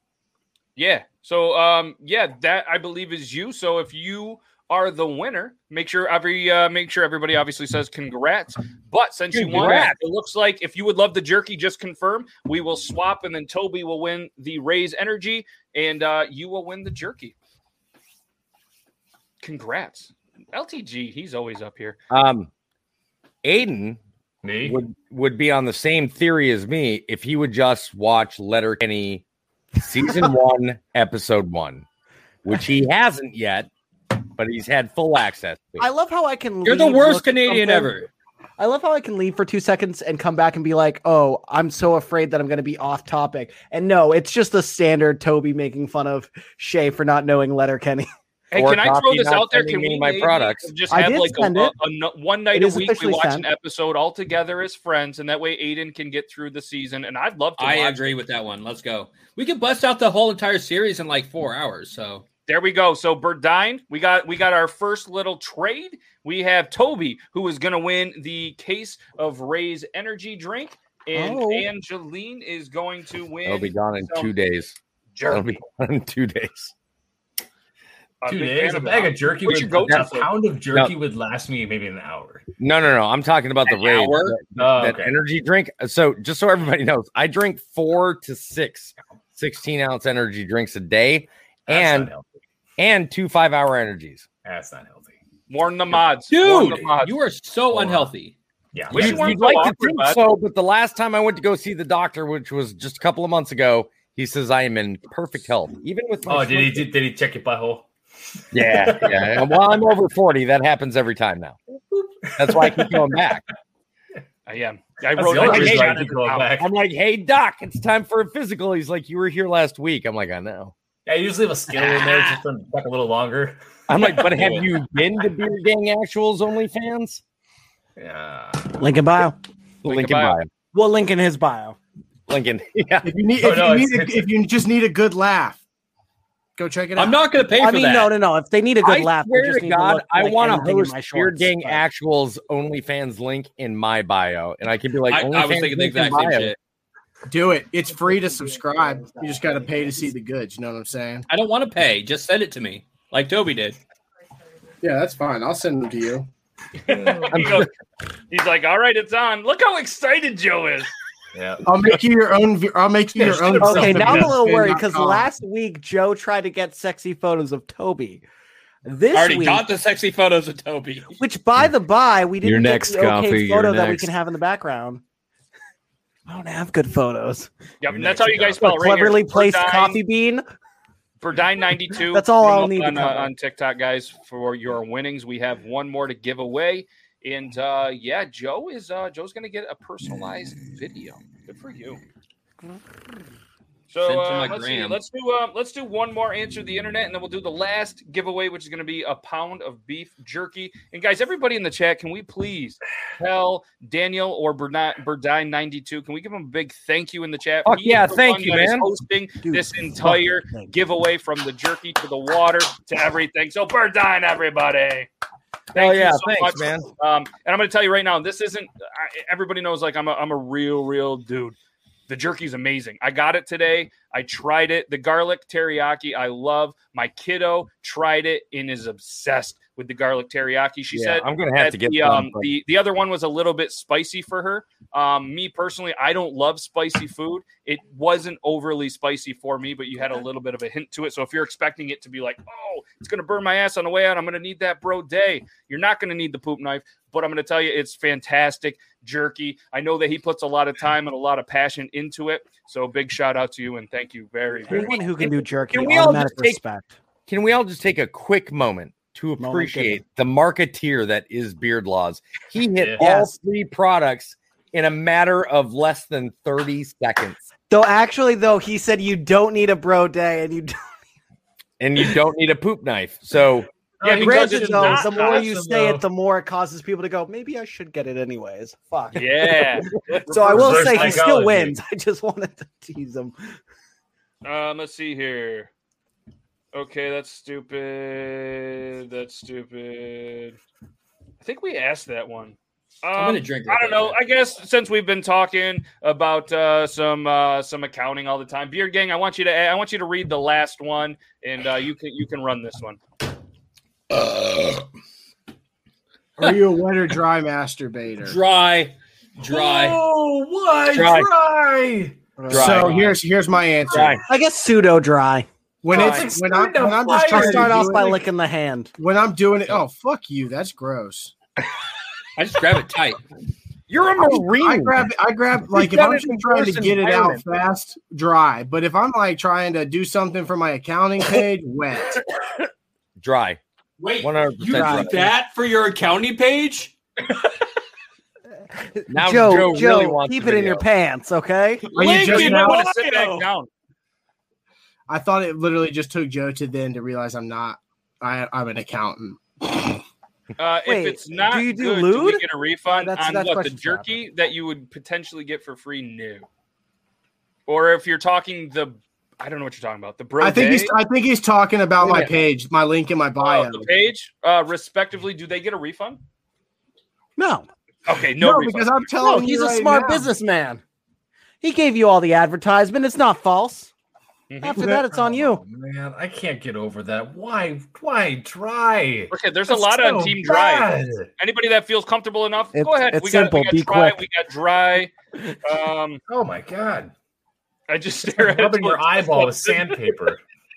Yeah. So um yeah, that I believe is you. So if you are the winner, make sure every uh, make sure everybody obviously says congrats. But since you won, Congrats. it looks like if you would love the jerky, just confirm. We will swap, and then Toby will win the Raise Energy, and uh, you will win the jerky. Congrats, LTG. He's always up here. Um, Aiden would would be on the same theory as me if he would just watch Letterkenny season one, episode one, which he hasn't yet, but he's had full access to. I love how I can. You're the leave, worst look at Canadian something. ever. I love how I can leave for two seconds and come back and be like, "Oh, I'm so afraid that I'm going to be off topic." And no, it's just the standard Toby making fun of Shay for not knowing Letterkenny. Hey, Or can I throw Coffee this not out there? sending Can me we my maybe products. just I have did like a, send a, it. a no- one night It a is week we officially watch sent. an episode all together as friends, and that way Aiden can get through the season. And I'd love to. I watch. agree with that one. Let's go. We could bust out the whole entire series in like four Mm-hmm. hours. So There we go. So Berdine, we got we got our first little trade. We have Toby who is going to win the case of Ray's energy drink, and Oh. Angeline is going to win. It'll be gone in some two days. jerky. It'll be gone in two days. a Two big days. fan A bag of that. jerky. What's Would, your go-to a flavor? pound of jerky No. would last me maybe an hour. No, no, no. I'm talking about the An raid. hour? That, Oh, that okay. energy drink. So just so everybody knows, I drink four to six 16 ounce energy drinks a day and and two five hour energies. That's not healthy. Warn the mods, Dude, Warn the mods. you are so unhealthy. Yeah, Wish you you, would weren't so like to awkward, think bud. so, but the last time I went to go see the doctor, which was just a couple of months ago, he says I am in perfect health, even with my Oh, did he smoking. did, did he check your butthole? Yeah, yeah. And while I'm over 40, that happens every time now. That's why I keep going back. I am. Uh, I That's wrote the only it reason down. I keep going back. I'm like, hey doc, it's time for a physical. He's like, you were here last week. I'm like, I know. Yeah, I usually have a skill in there just to check a little longer. I'm like, but have you been to Beer Gang Actuals OnlyFans? Yeah. Lincoln bio. Link in bio. Well, link in his bio. Lincoln. Yeah. If you need, If you, need a, if you just need a good laugh, Go check it out. I'm not going to pay I for mean, that. no, no, no. If they need a good I laugh, they swear just to need to God, look I like want to anything in host my Beard shorts, Gang but- Actuals OnlyFans link in my bio, and I can be like, I- I was OnlyFans thinking the link in exact same bio. shit. Do it. It's free to subscribe. You just got to pay to see the goods. You know what I'm saying? I don't want to pay. Just send it to me, like Toby did. Yeah, that's fine. I'll send them to you. He goes- he's like, all right, it's on. Look how excited Joe is. Yeah. I'll make you your own. vi- I'll make you your own. Okay, now I'm a little worried because Spin.com. last week Joe tried to get sexy photos of Toby. This I already week, got the sexy photos of Toby. which by the by, we didn't You're get next, the okay Coffee, you're photo that we next. can have in the background. I don't have good photos. Yep, and that's how you guys A spell it. Right cleverly here. placed Burdine- coffee bean. Burdine 92. That's all Hit I'll him up need to on, uh, cover. on TikTok, guys, for your winnings. We have one more to give away. And uh, yeah, Joe is uh, Joe's gonna get a personalized video. Good for you. So Send to uh, my let's, see. gram. let's do uh, let's do one more answer to the internet, and then we'll do the last giveaway, which is going to be a pound of beef jerky. And guys, everybody in the chat, can we please tell Daniel or Burdine ninety two? Can we give him a big thank you in the chat? Fuck He is yeah, the thank one you, that is man. Hosting this entire giveaway from the jerky to the water to everything. So Burdine, everybody. Thank Oh, Hell yeah, you so thanks, much, man. Um, and I'm going to tell you right now, this isn't. I, everybody knows, like I'm a, I'm a real, real dude. The jerky's amazing. I got it today. I tried it. The garlic teriyaki, I love. My kiddo tried it and is obsessed with the garlic teriyaki. She Yeah, said, I'm gonna have that to get the, some, um, but- the the other one was a little bit spicy for her. Um, me personally, I don't love spicy food. It wasn't overly spicy for me, but you had a little bit of a hint to it. So if you're expecting it to be like, oh, it's gonna burn my ass on the way out, I'm gonna need that bro day. You're not gonna need the poop knife, but I'm gonna tell you it's fantastic jerky. I know that he puts a lot of time and a lot of passion into it. So big shout out to you and thank you very, very Anyone who can do jerky, Can we all automatic just take- respect. Can we all just take a quick moment to appreciate the marketeer that is Beard Laws? He hit all three products in a matter of less than 30 seconds. Though actually, though he said you don't need a bro day, and you don't. And you don't need a poop knife. So Yeah, because Granted, it's though, not the more you awesome, say though. it, the more it causes people to go. Maybe I should get it anyways. Fuck. Yeah. so I will Reverse say he still psychology. wins. I just wanted to tease him. Um, let's see here. Okay, that's stupid. That's stupid. I think we asked that one. Um, I'm gonna drink I real don't know. I guess since we've been talking about uh, some uh, some accounting all the time, Beard Gang, I want you to I want you to read the last one, and uh, you can you can run this one. Are you a wet or dry masturbator? Dry, dry. Oh, why Dry. dry? So here's here's my answer. I guess pseudo dry. When it's when I'm, when I'm just trying to start off do by it, licking the hand. When I'm doing it, oh fuck you, that's gross. I just grab it tight. You're a marine. I grab I grab like if got I'm it just in trying to person get it out environment. fast, dry. But if I'm like trying to do something for my accounting page, wet. dry. Wait, 100% You did that for your accounting page? Now Joe Joe, really Joe, wants keep the it in your video. pants, okay? Are you just now- want to sit back down. I thought it literally just took Joe to then to realize I'm not. I, I'm an accountant. Uh, Wait, if it's not do you do good, do we lewd? get a refund That's- on that's what the question for jerky that you would potentially get for free? No. Or if you're talking the, I don't know what you're talking about. The bro. I think day? he's. I think he's talking about Wait a my minute. page, my link in my bio. Oh, the page, uh, respectively, do they get a refund? No. Okay, no, refund. because I'm telling no, you he's a right smart now. businessman. He gave you all the advertisement. It's not false. Mhm. After that, it's on you. Man, I can't get over that. Why? Why dry? Okay, there's That's a lot on so Team Dry. bad. Anybody that feels comfortable enough, It's- go ahead. it's we got, simple. We got Be dry. quick. We got dry. Um, oh my god! I just stare at Rubbing your Torch. eyeball with sandpaper.